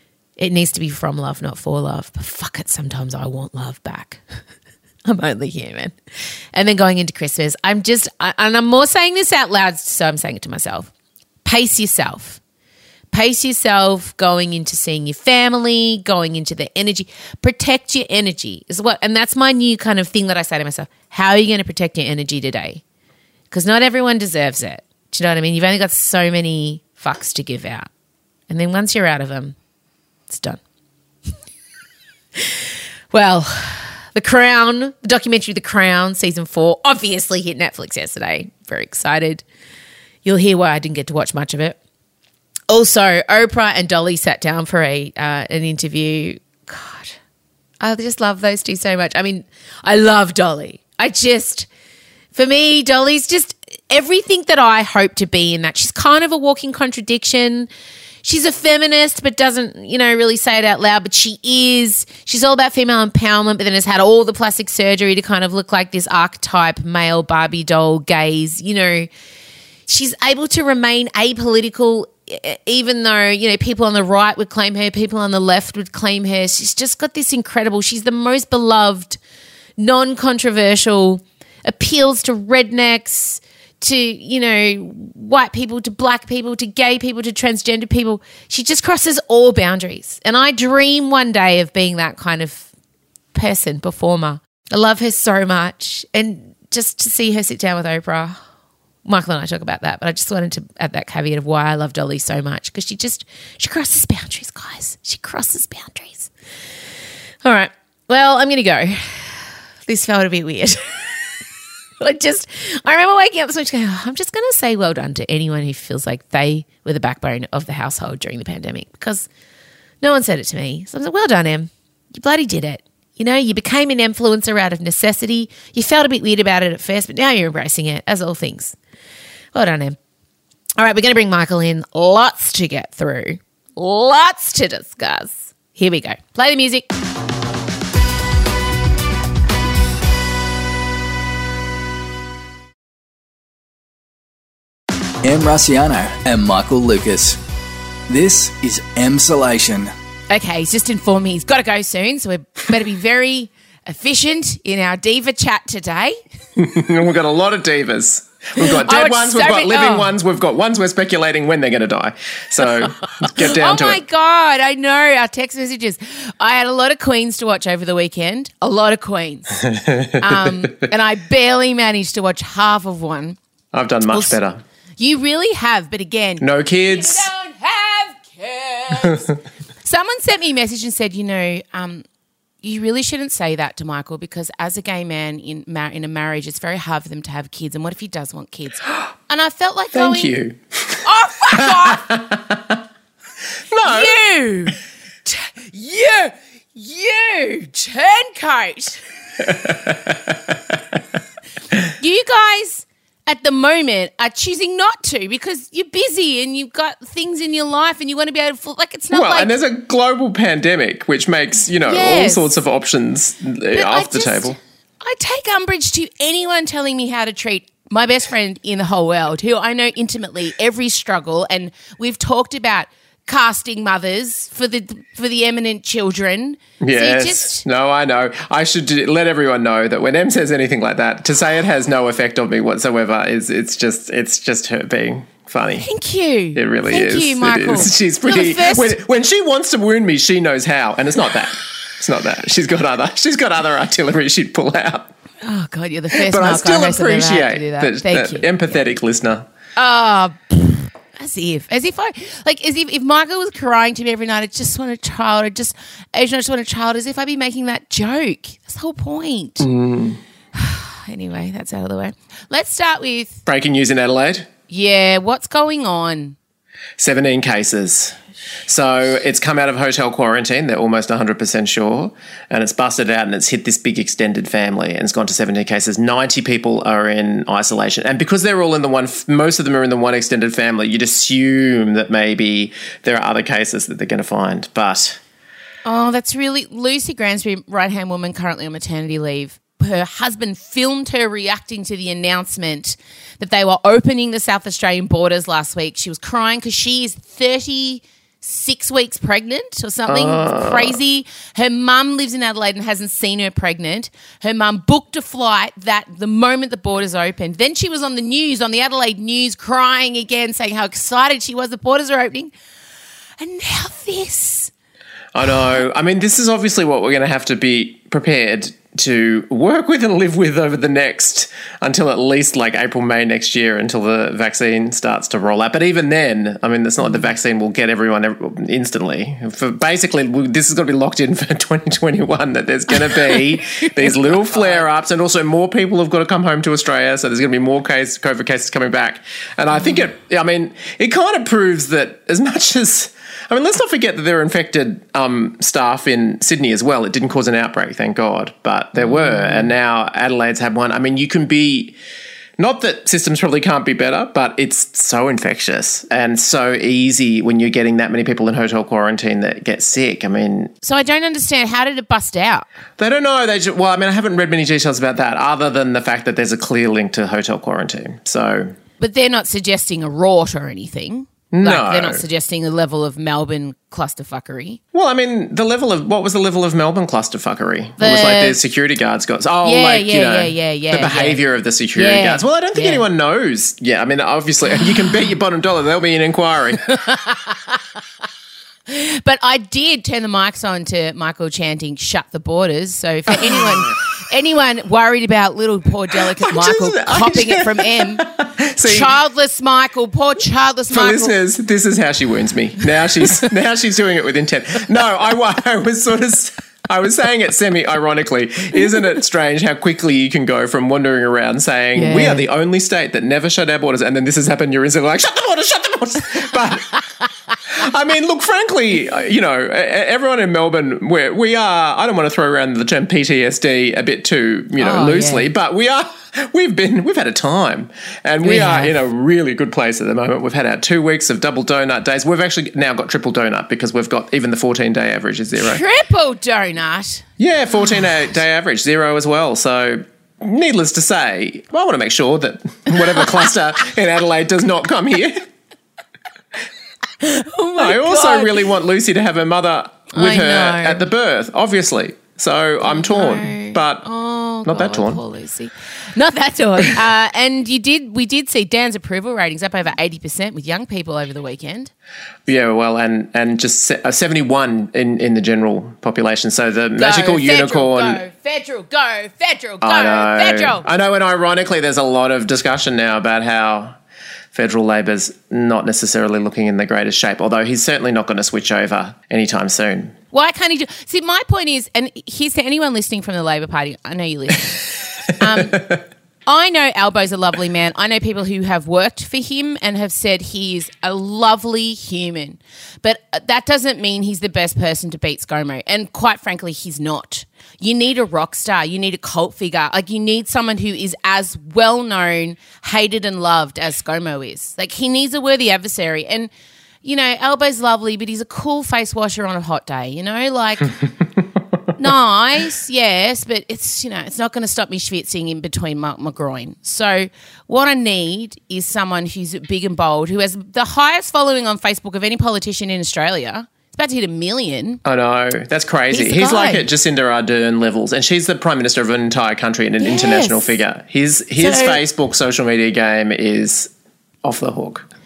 it needs to be from love, not for love. But fuck it, sometimes I want love back. I'm only human. And then going into Christmas, I'm just, and I'm more saying this out loud, so I'm saying it to myself. Pace yourself. Pace yourself going into seeing your family, going into the energy. Protect your energy is what, and that's my new kind of thing that I say to myself. How are you going to protect your energy today? Because not everyone deserves it. Do you know what I mean? You've only got so many fucks to give out. And then once you're out of them, it's done. well, The Crown, the documentary The Crown, season four, obviously hit Netflix yesterday. Very excited. You'll hear why I didn't get to watch much of it. Also, Oprah and Dolly sat down for a uh, an interview. God, I just love those two so much. I mean, I love Dolly. I just, for me, Dolly's just everything that I hope to be in that. She's kind of a walking contradiction. She's a feminist, but doesn't, you know, really say it out loud. But she is. She's all about female empowerment, but then has had all the plastic surgery to kind of look like this archetype male Barbie doll gaze. You know, she's able to remain apolitical even though you know people on the right would claim her people on the left would claim her she's just got this incredible she's the most beloved non-controversial appeals to rednecks to you know white people to black people to gay people to transgender people she just crosses all boundaries and i dream one day of being that kind of person performer i love her so much and just to see her sit down with oprah Michael and I talk about that, but I just wanted to add that caveat of why I love Dolly so much because she just she crosses boundaries, guys. She crosses boundaries. All right. Well, I'm going to go. This felt a bit weird. I just I remember waking up this morning going, I'm just going to say well done to anyone who feels like they were the backbone of the household during the pandemic because no one said it to me. So I was like, well done, Em. You bloody did it. You know, you became an influencer out of necessity. You felt a bit weird about it at first, but now you're embracing it, as all things. Well done, Em. All right, we're going to bring Michael in. Lots to get through, lots to discuss. Here we go. Play the music. Em. Rusciano and Michael Lucas. This is Emsolation. Okay, he's just informed me he's got to go soon, so we better be very efficient in our diva chat today. We've got a lot of divas. We've got dead ones, so we've got many- living oh. ones, we've got ones we're speculating when they're going to die. So get down to it. oh my god, I know our text messages. I had a lot of Queens to watch over the weekend. A lot of Queens, um, and I barely managed to watch half of one. I've done much Well, better. You really have, but again, No kids. don't have kids. Someone sent me a message and said, you know, um, you really shouldn't say that to Michael because as a gay man in mar- in a marriage, it's very hard for them to have kids. And what if he does want kids? And I felt like Thank going, you. oh fuck off, No. you, T- you, you turncoat. you guys at the moment are choosing not to because you're busy and you've got things in your life and you want to be able to like it's not Well, like and there's a global pandemic, which makes, you know, all sorts of options uh, But off the table. I take umbrage to anyone telling me how to treat my best friend in the whole world, who I know intimately every struggle, and we've talked about casting mothers for the for the eminent children. So Yes. just- no, I know. I should let everyone know that when Em says anything like that, to say it has no effect on me whatsoever is it's just it's just her being funny. thank you. It really thank is. you, Michael. is. She's pretty. first- When, when she wants to wound me, she knows how, and it's not that. It's not that. She's got other. She's got other artillery she'd pull out. oh God, you're the first. But I still I've ever had to appreciate do that. that, Thank that you. empathetic listener. Oh, as if, as if I like, as if if Michael was crying to me every night, I just want a child. I just, as I just want a child. As if I'd be making that joke. That's the whole point. Mm. anyway, that's out of the way. Let's start with Breaking news in Adelaide. yeah. What's going on? 17 cases. So it's come out of hotel quarantine. They're almost 100% sure. And it's busted out and it's hit this big extended family and it's gone to 17 cases. 90 people are in isolation. And because they're all in the one, most of them are in the one extended family, you'd assume that maybe there are other cases that they're going to find. But Oh, that's really Lucy Gransby, right hand woman, currently on maternity leave. Her husband filmed her reacting to the announcement that they were opening the South Australian borders last week. She was crying because she is 36 weeks pregnant or something uh. crazy. Her mum lives in Adelaide and hasn't seen her pregnant. Her mum booked a flight that the moment the borders opened. Then she was on the news, on the Adelaide news, crying again, saying how excited she was the borders are opening. And now this. I know. I mean, this is obviously what we're going to have to be prepared to work with and live with over the next until at least like April, May next year until the vaccine starts to roll out. But even then, I mean, it's not like the vaccine will get everyone instantly. For basically, this is going to be locked in for 2021 that there's going to be these little flare ups, and also more people have got to come home to Australia. So there's going to be more case COVID cases coming back. And I think it, I mean, it kind of proves that as much as I mean, let's not forget that there were infected um, staff in Sydney as well. It didn't cause an outbreak, thank God, but there were, and now Adelaide's had one. I mean, you can be. Not that systems probably can't be better, but it's so infectious and so easy when you're getting that many people in hotel quarantine that get sick. I mean, So I don't understand. How did it bust out? they don't know. They just, well, I mean, I haven't read many details about that, other than the fact that there's a clear link to hotel quarantine. So But they're not suggesting a rot or anything. No. Like, they're not suggesting a level of Melbourne clusterfuckery. Well, I mean, the level of what was the level of Melbourne clusterfuckery? it was like the security guards got oh, Yeah, like yeah, you know, yeah, yeah, yeah, the behaviour of the security Yeah, guards. Well, I don't think yeah. anyone knows. Yeah, I mean, obviously, you can bet your bottom dollar there'll be an inquiry. But I did turn the mics on to Michael chanting "Shut the borders." So for anyone, anyone worried about little poor delicate Michael just- copying it from Em, See, childless Michael, poor childless for Michael. listeners, this is how she wounds me. Now she's now she's doing it with intent. No, I, I was sort of. I was saying it semi ironically. Isn't it strange how quickly you can go from wandering around saying, We are the only state that never shut our borders, and then this has happened, you're instantly like, Shut the borders, shut the borders. But I mean, look, frankly, you know, everyone in Melbourne, we're, we are, I don't want to throw around the term PTSD a bit too, you know, Oh, loosely, yeah. but we are, we've been, we've had a time and we, We are have. in a really good place at the moment. We've had our two weeks of double donut days. We've actually now got triple donut because we've got even the 14 day average is zero. Triple donut. Yeah, 14 day day average, zero as well. So, needless to say, I want to make sure that whatever cluster in Adelaide does not come here. Oh my I also really want Lucy to have her mother with I her know. at the birth, obviously. So I'm torn, but Oh, not that torn. Poor Lucy. Not that torn. uh, and you did. We did see Dan's approval ratings up over eighty percent with young people over the weekend. Yeah, well, and and just uh, 71 in, in the general population. So the magical go, unicorn. Federal, go, federal, go, federal, go, I know. federal. I know, and ironically, there's a lot of discussion now about how federal Labor's not necessarily looking in the greatest shape, although he's certainly not going to switch over anytime soon. Why can't he do? See, my point is, and here's to anyone listening from the Labor Party. I know you listen. um, I know Albo's a lovely man. I know people who have worked for him and have said he is a lovely human. But uh, that doesn't mean he's the best person to beat ScoMo. And quite frankly, he's not. You need a rock star. You need a cult figure. Like you need someone who is as well known, hated, and loved as ScoMo is. Like he needs a worthy adversary. And you know, Albo's lovely, but he's a cool face washer on a hot day. You know, like nice, yes, but it's you know it's not going to stop me schwitzing in between my, my groin. So what I need is someone who's big and bold, who has the highest following on Facebook of any politician in Australia. It's about to hit a million. I know that's crazy. He's He's, like at Jacinda Ardern levels, and she's the prime minister of an entire country and an Yes. international figure. His his So- Facebook social media game is off the hook.